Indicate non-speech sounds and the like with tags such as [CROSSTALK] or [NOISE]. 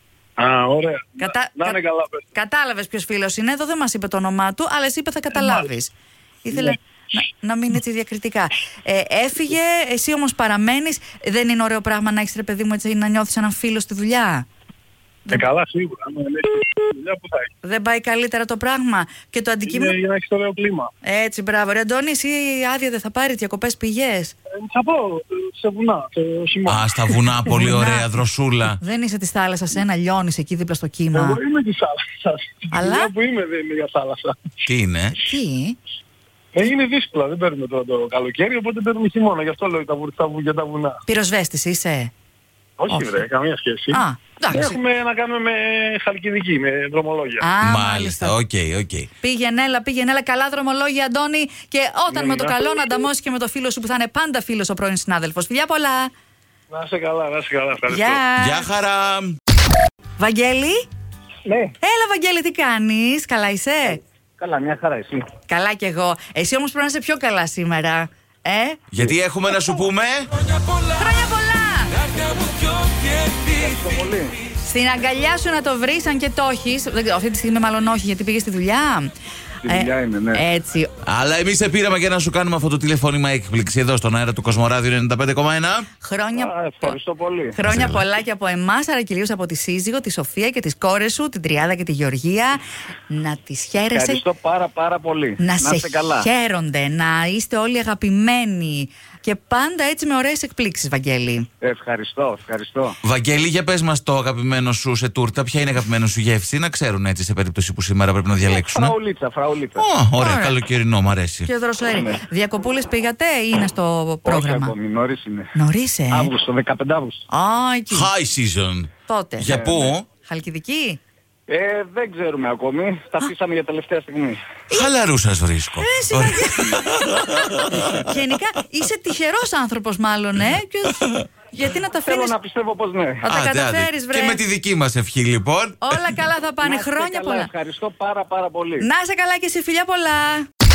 Α, ωραία. Κατα... Να είναι καλά, πες. Κατάλαβε ποιο φίλο είναι. Εδώ δεν μα είπε το όνομά του, αλλά εσύ είπε θα καταλάβει. Ήθελε να, να μην έτσι διακριτικά. Ε, έφυγε, εσύ όμω παραμένει. Δεν είναι ωραίο πράγμα να έχει ρε παιδί μου έτσι να νιώθει έναν φίλο στη δουλειά. Ε, καλά, σίγουρα. Αν δεν έχεις δουλειά, που θα έχεις. Δεν πάει καλύτερα το πράγμα. Και το αντικείμενο. Είναι για να έχεις ωραίο κλίμα. Έτσι, μπράβο. Ρε Αντώνη, εσύ άδεια δεν θα πάρει, διακοπέ πηγέ. Ε, θα πω, σε βουνά, το χειμώνα. Α, στα βουνά, πολύ ωραία, δροσούλα. Δεν είσαι τη θάλασσα, ένα λιώνει εκεί δίπλα στο κύμα. Εγώ είμαι της θάλασσας. Η Αλλά? δουλειά που είμαι δεν είναι για θάλασσα. Τι είναι. Τι. Ε, είναι δύσκολα, δεν παίρνουμε τώρα το καλοκαίρι, οπότε παίρνουμε χειμώνα. Γι' αυτό λέω τα βου- τα βου- για τα βουνά. Πυροσβέστη είσαι. Όχι, βρε, καμία σχέση. Α, εντάξει. Ναι. Έχουμε να κάνουμε με χαλκιδική, με δρομολόγια. Α, Μάλιστα, οκ, οκ. Πήγαινε, έλα, πήγαινε, έλα. Καλά δρομολόγια, Αντώνη. Και όταν Ναι, με το ναι. καλό να ανταμώσει και με το φίλο σου που θα είναι πάντα φίλο ο πρώην συνάδελφο. Φιλιά πολλά. Να είσαι καλά, να είσαι καλά. Ευχαριστώ. Γεια. Γεια χαρά. Βαγγέλη. Ναι, Έλα, Βαγγέλη, τι κάνει. Καλά είσαι. καλά, μια χαρά εσύ. Καλά κι εγώ. Εσύ όμω πρέπει να είσαι πιο καλά σήμερα. Ε. Γιατί έχουμε να σου πούμε. Χρόνια πολλά! Στην αγκαλιά σου να το βρει, αν και το έχει. Αυτή τη στιγμή μάλλον όχι, γιατί πήγε στη δουλειά. Ε, Στη δουλειά είμαι, ναι. Έτσι. Αλλά εμεί σε πήραμε για να σου κάνουμε αυτό το τηλεφώνημα έκπληξη εδώ στον αέρα του Κοσμοράδιου 95,1. Χρόνια, Α, ευχαριστώ πολύ. χρόνια πολλά και από εμά, αλλά κυρίω από τη σύζυγο, τη Σοφία και τι κόρε σου, την Τριάδα και τη Γεωργία. Να τι χαίρεσαι. Ευχαριστώ πάρα πάρα πολύ. Να, είστε σε καλά. χαίρονται, να είστε όλοι αγαπημένοι. Και πάντα έτσι με ωραίε εκπλήξει, Βαγγέλη. Ευχαριστώ, ευχαριστώ. Βαγγέλη, για πε μα το αγαπημένο σου σε τούρτα. Ποια είναι αγαπημένο σου γεύση, να ξέρουν έτσι σε περίπτωση που σήμερα πρέπει να Ε, διαλέξουν. Ω, Φραουλίτσα, φραουλίτσα. ωραία, Ωραία. καλοκαιρινό, μ' αρέσει. Και δροσέρι. Διακοπούλε Ναι. πήγατε ή είναι στο Όχι πρόγραμμα. ακόμη, νωρίς είναι. Νωρίς, ε. Αύγουστο, 15 Αύγουστο. Α, εκεί. High season. Τότε. Για πού? Χαλκιδική. Ε, δεν ξέρουμε ακόμη. Τα αφήσαμε για τελευταία στιγμή. Χαλαρού σα βρίσκω. Ε, Ναι, Γενικά είσαι τυχερό άνθρωπο, μάλλον, ε. και- Γιατί να τα Θέλω φέρει. να πιστεύω πως ναι. Θα τα Άντε, άντε. καταφέρει, βρε. Και με τη δική μα ευχή, λοιπόν. Όλα καλά θα πάνε. Να είστε Χρόνια καλά, πολλά. Ναι. Ευχαριστώ πάρα πάρα πολύ. Να είσαι καλά και εσύ, φιλιά [LAUGHS] πολλά.